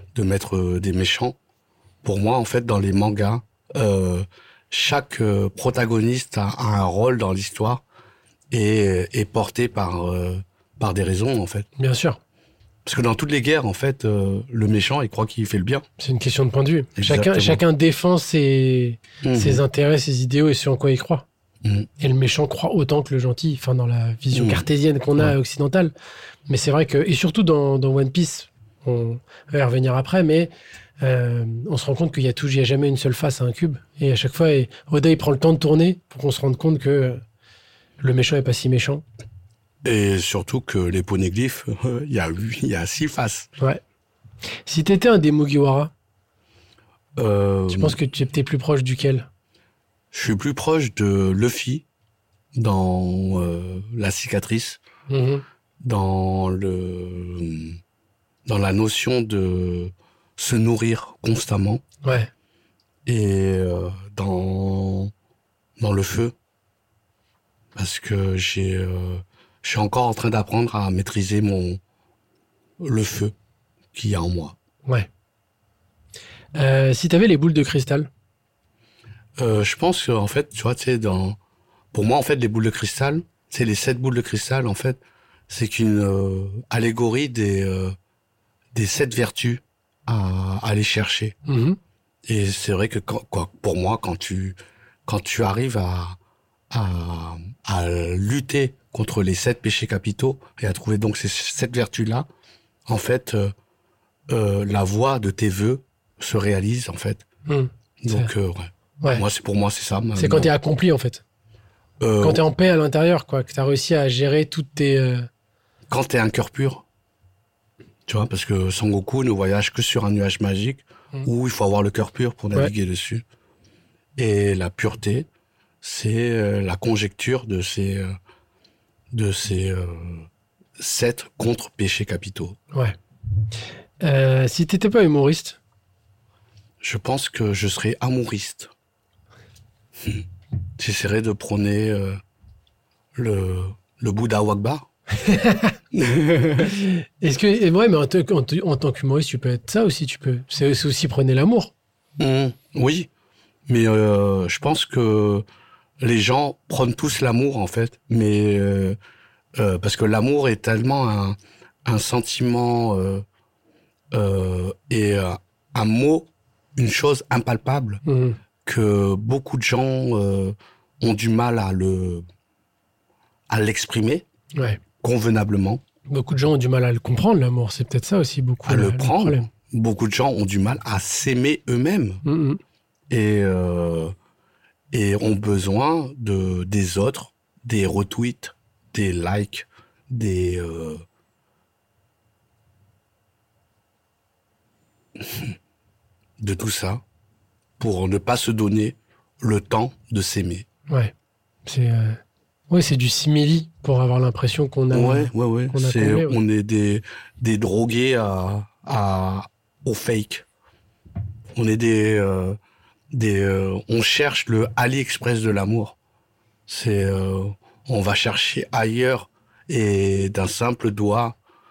de mettre euh, des méchants. Pour moi, en fait, dans les mangas, euh, chaque euh, protagoniste a, a un rôle dans l'histoire et est porté par, euh, par des raisons, en fait. bien sûr, Parce que dans toutes les guerres, en fait, euh, le méchant, il croit qu'il fait le bien. c'est une question de point de vue. Chacun, Exactement. chacun défend ses, Mhm. ses intérêts, ses idéaux et ce en quoi il croit. Mhm. Et le méchant croit autant que le gentil, enfin dans la vision Mhm. cartésienne qu'on a occidentale. Mais c'est vrai que, et surtout dans, dans One Piece, on va y revenir après, mais euh, on se rend compte qu'il y a tout, il n'y a jamais une seule face à un cube. Et à chaque fois, et Oda il prend le temps de tourner pour qu'on se rende compte que euh, le méchant est pas si méchant. Et surtout que les poneglyphes, il y, a huit- il y a six faces. Si t'étais un des Mugiwara, Euh, tu penses que tu étais plus proche duquel Je suis plus proche de Luffy dans euh, la cicatrice, Mhm. dans le dans la notion de se nourrir constamment Ouais. et euh, dans dans le feu parce que j'ai euh, je suis encore en train d'apprendre à maîtriser mon le feu qu'il y a en moi. Ouais. Euh, si t'avais les boules de cristal, Euh, je pense que, en fait, tu vois, tu sais, dans pour moi en fait les boules de cristal, c'est les sept boules de cristal en fait, c'est qu'une euh, allégorie des euh, des sept vertus à à aller chercher. Mhm. Et c'est vrai que quand, quoi, pour moi quand tu quand tu arrives à à à lutter contre les sept péchés capitaux et à trouver donc ces sept vertus là, en fait euh, euh, la voie de tes vœux se réalise en fait. Mhm. Donc euh, ouais. ouais. Moi, c'est pour moi, c'est ça. ma- c'est quand ma- t'es accompli en fait. Euh, Quand t'es en paix à l'intérieur, quoi, que t'as réussi à gérer toutes tes. euh, quand t'es un cœur pur. Tu vois, parce que Son Goku ne voyage que sur un nuage magique Mm. où il faut avoir le cœur pur pour Ouais. naviguer dessus. Et la pureté, c'est euh, la conjecture de ces, euh, de ces euh, sept contre-péchés capitaux. Ouais. Euh, si t'étais pas humoriste, Je pense que je serai amouriste. Hmm. J'essaierai de prôner euh, le, le Bouddha Wakbar. est-ce que. et Ouais, mais en, te- en te- en tant qu'humoriste, tu peux être ça aussi, tu peux. C'est c'est aussi prenez l'amour. Mmh, oui, mais euh, je pense que les gens prennent tous l'amour en fait, mais euh, euh, parce que l'amour est tellement un, un sentiment euh, euh, et euh, un mot, une chose impalpable Mhm. que beaucoup de gens euh, ont du mal à le à l'exprimer Ouais. convenablement. Beaucoup de gens ont du mal à le comprendre, l'amour. C'est peut-être ça aussi, beaucoup. À le la- prendre. problème. Beaucoup de gens ont du mal à s'aimer eux-mêmes. Mhm. et, euh, et ont besoin de, des autres, des retweets, des likes, des... euh, de tout ça pour ne pas se donner le temps de s'aimer. Ouais. C'est. euh, Ouais, c'est du simili pour avoir l'impression qu'on a. Ouais, ouais, ouais. on a C'est- comblé, ouais. On est des, des drogués à, à, au fake. On est des, euh, des, euh, on cherche le AliExpress de l'amour. C'est, euh, on va chercher ailleurs et d'un simple doigt